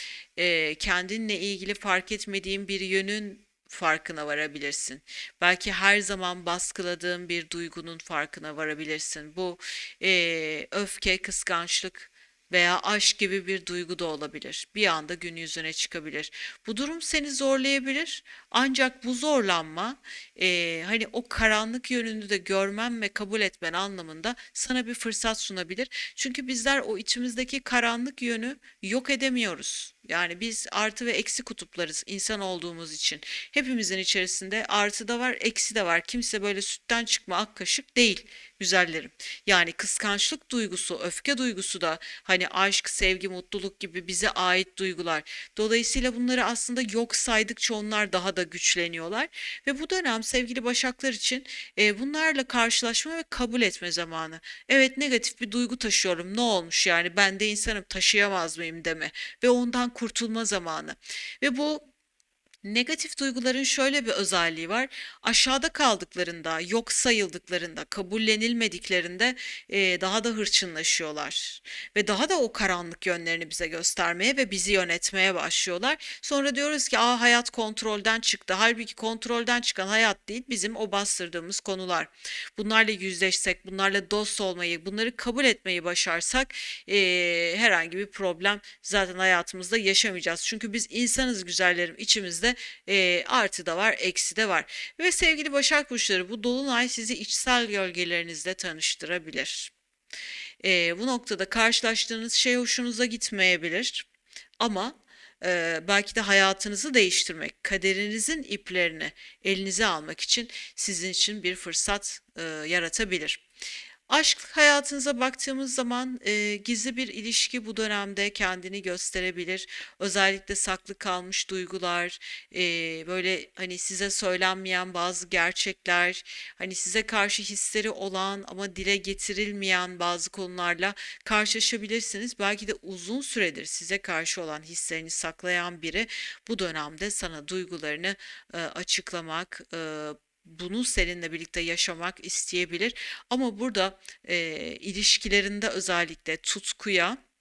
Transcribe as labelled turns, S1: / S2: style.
S1: kendinle ilgili fark etmediğin bir yönün farkına varabilirsin. Belki her zaman baskıladığın bir duygunun farkına varabilirsin. Bu öfke, kıskançlık veya aşk gibi bir duygu da olabilir. Bir anda gün yüzüne çıkabilir. Bu durum seni zorlayabilir. Ancak bu zorlanma e, hani o karanlık yönünü de görmen ve kabul etmen anlamında sana bir fırsat sunabilir. Çünkü bizler o içimizdeki karanlık yönü yok edemiyoruz. Yani biz artı ve eksi kutuplarız insan olduğumuz için. Hepimizin içerisinde artı da var, eksi de var. Kimse böyle sütten çıkma ak kaşık değil güzellerim. Yani kıskançlık duygusu, öfke duygusu da hani aşk, sevgi, mutluluk gibi bize ait duygular. Dolayısıyla bunları aslında yok saydıkça onlar daha da güçleniyorlar. Ve bu dönem sevgili Başaklar için e, bunlarla karşılaşma ve kabul etme zamanı. Evet negatif bir duygu taşıyorum. Ne olmuş yani ben de insanım taşıyamaz mıyım deme ve ondan kurtulma zamanı. Ve bu Negatif duyguların şöyle bir özelliği var. Aşağıda kaldıklarında, yok sayıldıklarında, kabullenilmediklerinde eee, daha da hırçınlaşıyorlar. Ve daha da o karanlık yönlerini bize göstermeye ve bizi yönetmeye başlıyorlar. Sonra diyoruz ki Aa, hayat kontrolden çıktı. Halbuki kontrolden çıkan hayat değil, bizim o bastırdığımız konular. Bunlarla yüzleşsek, bunlarla dost olmayı, bunları kabul etmeyi başarsak eee, herhangi bir problem zaten hayatımızda yaşamayacağız. Çünkü biz insanız güzellerim içimizde e, artı da var, eksi de var. Ve sevgili Başak Burçları bu dolunay sizi içsel gölgelerinizle tanıştırabilir. E, bu noktada karşılaştığınız şey hoşunuza gitmeyebilir ama e, belki de hayatınızı değiştirmek, kaderinizin iplerini elinize almak için sizin için bir fırsat e, yaratabilir. Aşk hayatınıza baktığımız zaman e, gizli bir ilişki bu dönemde kendini gösterebilir. Özellikle saklı kalmış duygular, e, böyle hani size söylenmeyen bazı gerçekler, hani size karşı hisleri olan ama dile getirilmeyen bazı konularla karşılaşabilirsiniz. Belki de uzun süredir size karşı olan hislerini saklayan biri bu dönemde sana duygularını e, açıklamak, e, bunu seninle birlikte yaşamak isteyebilir. Ama burada e, ilişkilerinde özellikle tutkuya,